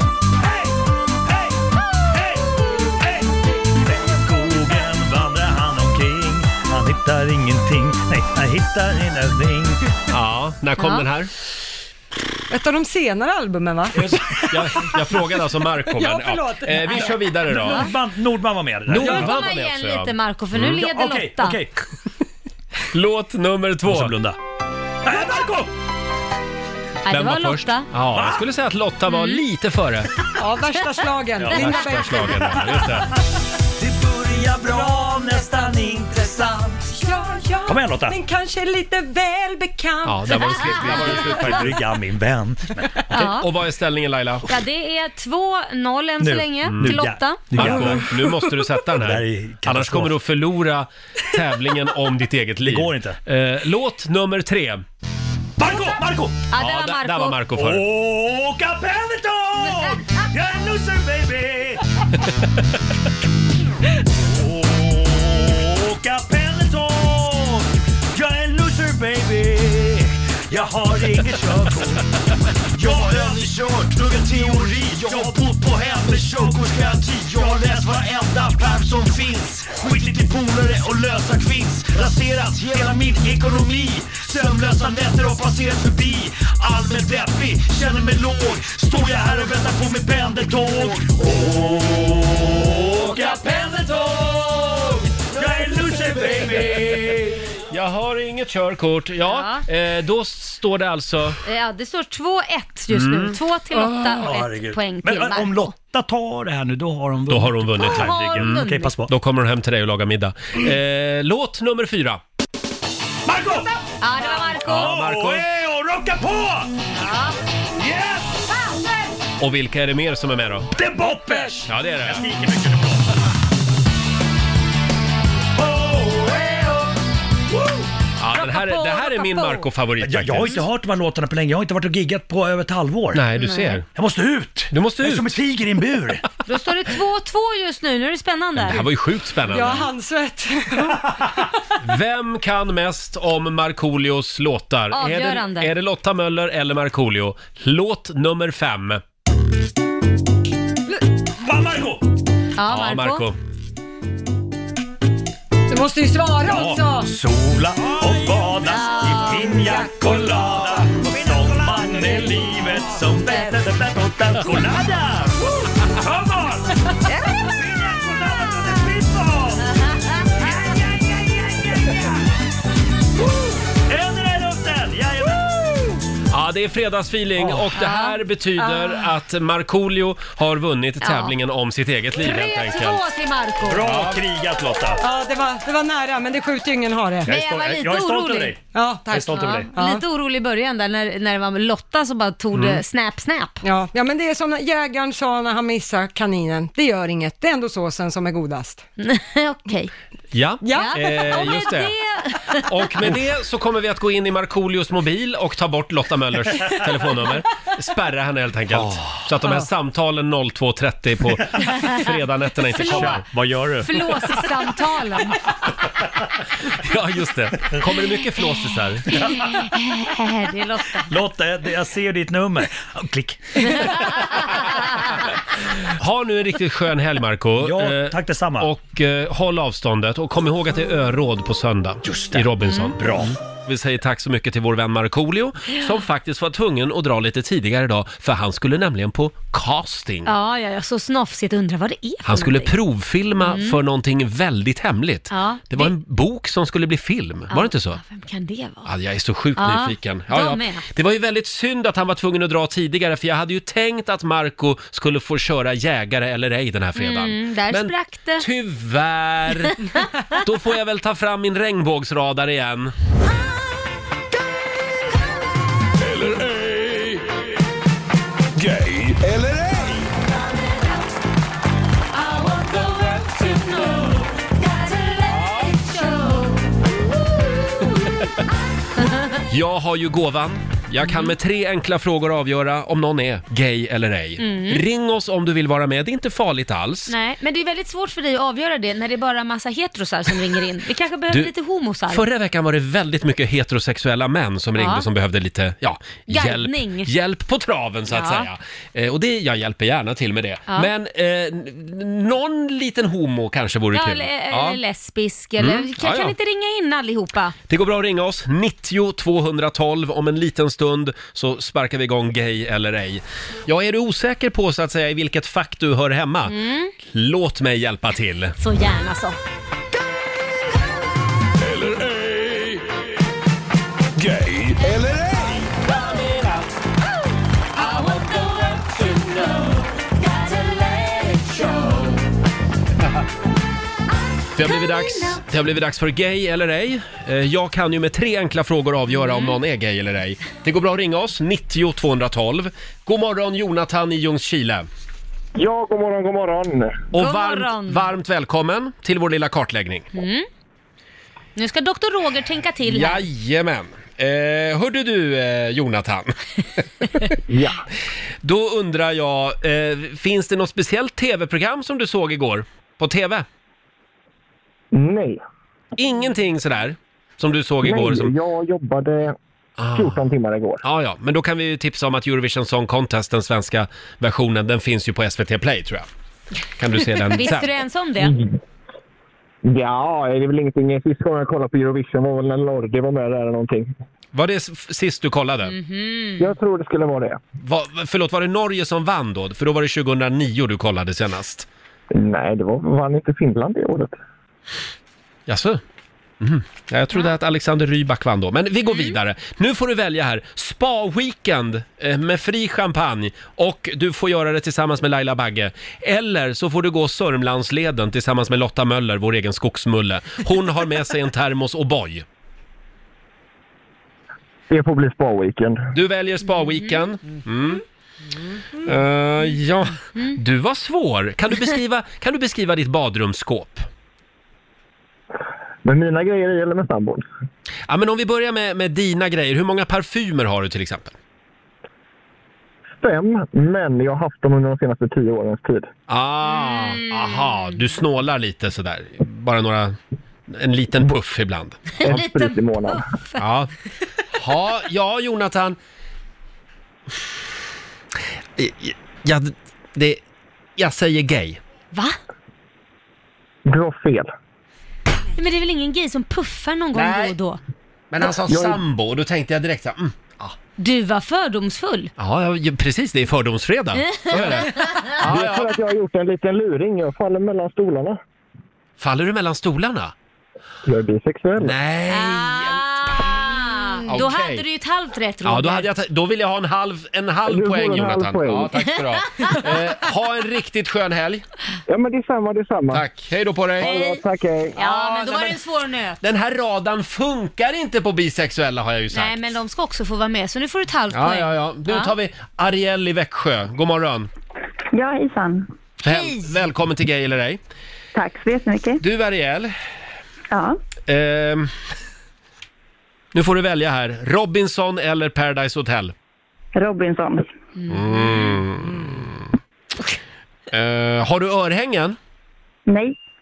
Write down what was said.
Skogen vandrar han omkring. Han hittar ingenting. Nej, han hittar ingenting. Ja, när kom Ja. den här? Ett av de senare albumen va? Jag, jag frågade alltså Marco, men Ja, ja. förlåt. Eh, vi kör vidare då. Nordman, Nordman var med i det där. Nordman Ja. var Kom med också, igen ja. lite Marco för nu Mm. leder Ja, okej, Lotta. okej. Låt nummer två. Måste blunda. Nej, Äh, Marco! Nej, det var, Lotta. Mm. Ja, jag skulle säga att Lotta var lite före. Ja, värsta slagen. Ja, Linda värsta Bengtzing. slagen. där, Just det. Det börjar bra, nästan intressant. Ja, ja, Kom igen, Lotta. Men kanske lite väl bekant. Ja, där var det slut. Där var det slut faktiskt. Brygga min vän. Ja. Och vad är ställningen Laila? Ja, det är 2-0 än så länge Mm. till Lotta. Marco, nu måste du sätta den Det där här. är Annars katastrof. kommer du att förlora tävlingen om ditt eget liv. går inte. Eh, låt nummer tre. Marco, Marco! Ja, där var där, Marco. där var Marco före. Åh, Capelton! Jag är en loser baby! Åh, Capelton! Jag är en loser baby! Jag har inget körkort. Jag har övningskört, pluggat teori. Jag har bott på hem med körkortsgaranti. Jag har läst varenda pärm som finns. Skitit i polare och lösa kvinns. Raserat hela min ekonomi. Sömnlösa nätter har passerat förbi. Allmänt deppig, känner mig låg. Står jag här och väntar på mitt pendeltåg. Åka pendeltåg! Jag är loser baby! Jag har inget körkort. Ja, Eh, då står det alltså... Ja, det står 2-1 just Mm. nu. 2 till Lotta och 1 poäng till Marco. Lotta tar det här nu, då har hon vunnit. Då har hon vunnit. Då har hon vunnit. Okej, pass på. Då kommer hon hem till dig och lagar middag. Eh, låt nummer fyra. Marco! Ja, det var Marco. Ja, Marco. Åh, E rocka på! Yes! Och vilka är det mer som är med då? The Boppers! Ja, det är det. Skriker mycket nu. E Ja, den här, det här är min Marco-favorit Jag, jag har faktiskt. inte hört de här låtarna på länge. Jag har inte varit och giggat på över ett halvår. Nej, du ser. Jag måste ut! Du måste Jag är ut. som en tiger i en bur. Då står det 2-2 just nu. Nu är det spännande. Det här var ju sjukt Jag har spännande. handsvett. Vem kan mest om Markoolios låtar? Är Avgörande. det, är det Lotta Möller eller Markoolio? Låt nummer fem. Va, Marco! Ja, Ja, Marco. Marco. Du måste ju svara Ja. också. Sola och bada i piña colada. På sommaren är livet som bäst. Colada! Come on! Piña colada to the people! Ja, ja, ja, ja, ja, ja. Händerna i luften! Jajamän! Ja, det är fredagsfeeling och det här betyder att Markoolio har vunnit tävlingen om sitt eget liv helt 3-2 enkelt. till Marco. Bra krigat Lotta! Ja, det var, det var nära, men det skjuter ju ingen har det. Men jag var lite jag är stolt över orolig. dig. Ja, Jag är tack. stolt över dig. Ja. Lite orolig i början där när, när det var Lotta som bara tog Mm. det snap, snap. Ja, ja, men det är som när jägaren sa när han missade kaninen. Det gör inget, det är ändå såsen som är godast. Okej. Ja, Ja. eh, just det. Och med det så kommer vi att gå in i Markoolios mobil och ta bort Lotta Möllers telefonnummer. Spärra henne helt enkelt. Så att de här Ja. samtalen 02.30 på fredagnätterna inte Förlåt. kommer. Vad gör du? Flåssamtalen. Ja, just det. Kommer det mycket flåsisar? det är Lotta. Lotta, jag, jag ser ditt nummer. Ja, Klick. Ha nu en riktigt skön helg, Marco. Ja, tack detsamma. Och eh, håll avståndet och kom ihåg att det är öråd på söndag i Robinson. Bra. Vi säger tack så mycket till vår vän Markoolio Ja. som faktiskt var tvungen att dra lite tidigare idag för han skulle nämligen på casting. Ja, ja, ja, så snofsigt undrar vad det är för Han skulle någonting. provfilma Mm. för någonting väldigt hemligt. Ja, Det var det- en bok som skulle bli film, Ja. var det inte så? Alltså. Vem kan det vara? Ja, jag är så sjukt Ja, nyfiken. jag med. Det var ju väldigt synd att han var tvungen att dra tidigare för jag hade ju tänkt att Marco skulle få köra jägare eller ej den här fredagen. Mm, där Men sprack det. tyvärr, då får jag väl ta fram min regnbågsradar igen. Eller ej. Gay eller ej. Jag har ju gåvan. Jag Mm. kan med tre enkla frågor avgöra om någon är gay eller ej. Mm. Ring oss om du vill vara med, det är inte farligt alls. Nej, men det är väldigt svårt för dig att avgöra det när det är bara massa heterosar som ringer in. Vi kanske behöver Du, lite homosar. Förra veckan var det väldigt mycket heterosexuella män som Ja. ringde som behövde lite, ja, hjälp, Guidning. hjälp på traven så att Ja. säga. Eh, och det, jag hjälper gärna till med det. Ja. Men eh, n- någon liten homo kanske vore ja, kul. eller, Ja. eller lesbisk, eller Mm, kan, ja, ja. kan inte ringa in allihopa? Det går bra att ringa oss, 90 212. Om en liten stund så sparkar vi igång gay eller ej. Ja, är du osäker på så att säga i vilket fack du hör hemma? Mm. Låt mig hjälpa till. Så gärna så. Eller ej. Gay eller ej. Det har blivit dags, det har blivit dags för gay eller ej. Eh, Jag kan ju med tre enkla frågor avgöra Mm. om någon är gay eller ej. Det går bra att ringa oss, 90 212. God morgon Jonathan i Ljungskile. Ja, god morgon, god morgon. Och God varmt, morgon. varmt välkommen till vår lilla kartläggning. Mm. Nu ska doktor Roger tänka till här. Jajamän. Eh, hörde du eh, Jonathan? ja. Då undrar jag, eh, finns det något speciellt tv-program som du såg igår? På tv? Nej. Ingenting sådär som du såg Nej, igår? Som... Ah. jag jobbade 14 timmar igår. Ja, ja, men då kan vi ju tipsa om att Eurovision Song Contest, den svenska versionen, den finns ju på SVT Play tror jag. Kan du se den Visste sen? du ens om det? Ja, det är väl ingenting. Sist gången jag kollade på Eurovision var väl när Lordi var med där eller någonting. Var det s- sist du kollade? Mm. Mm. Jag tror det skulle vara det. Va, förlåt, var det Norge som vann då? För då var det 2009 du kollade senast. Nej, det var, vann inte Finland det året. Jaså? Mhm. Ja, jag trodde att Alexander Rybak vann då, men vi går vidare. Nu får du välja här. Spa-weekend eh, med fri champagne och du får göra det tillsammans med Laila Bagge. Eller så får du gå Sörmlandsleden tillsammans med Lotta Möller, vår egen skogsmulle. Hon har med sig en termos och boy. Det får bli spa-weekend. Du väljer spa-weekend. Mm. Eh, ja, du var svår. Kan du beskriva, kan du beskriva ditt badrumsskåp? Men mina grejer är eller med sambon. Ja, men om vi börjar med, med dina grejer, hur många parfymer har du till exempel? Fem, men jag har haft dem under de senaste tio årens tid. Ah, aha, du snålar lite sådär. Bara några, en liten puff ibland. En sprit i månaden. Ja, ha, ja Jonathan. Jag, det, jag säger gay. Va? Du har fel. Nej, Men det är väl ingen gay som puffar någon gång Nej. då och då? Men han sa Jag är- sambo och då tänkte jag direkt så här, mm, ja. Du var fördomsfull. Ja, ja, ju- precis. Det är fördomsfredag. Så är det. det är för att jag har gjort en liten luring. Jag faller mellan stolarna. Faller du mellan stolarna? Jag är bisexuell. Nej! Ah, Då Okej. hade du ju ett halvt rätt Roger. Ja, då, hade jag ta- då vill jag ha en halv, en halv Du får poäng en halv Jonathan. poäng. Ja, tack ska du ha. Eh, ha en riktigt skön helg. Ja, men detsamma, detsamma. Tack. Hej då på dig. Ha det bra, tack, hej. Ja, men då nej, var det men- en svår nöt. Den här radan funkar inte på bisexuella har jag ju sagt. Nej, men de ska också få vara med, så nu får du ett halvt Ja, poäng. ja, ja. Nu tar vi Ariel i Växjö. God morgon. Ja, hejsan. Hej. Välkommen till Gay eller ej. Tack så jättemycket. Du Ariel. Ja. Ehm, nu får du välja här. Robinson eller Paradise Hotel? Robinson. Mm. Eh, har du örhängen? Nej.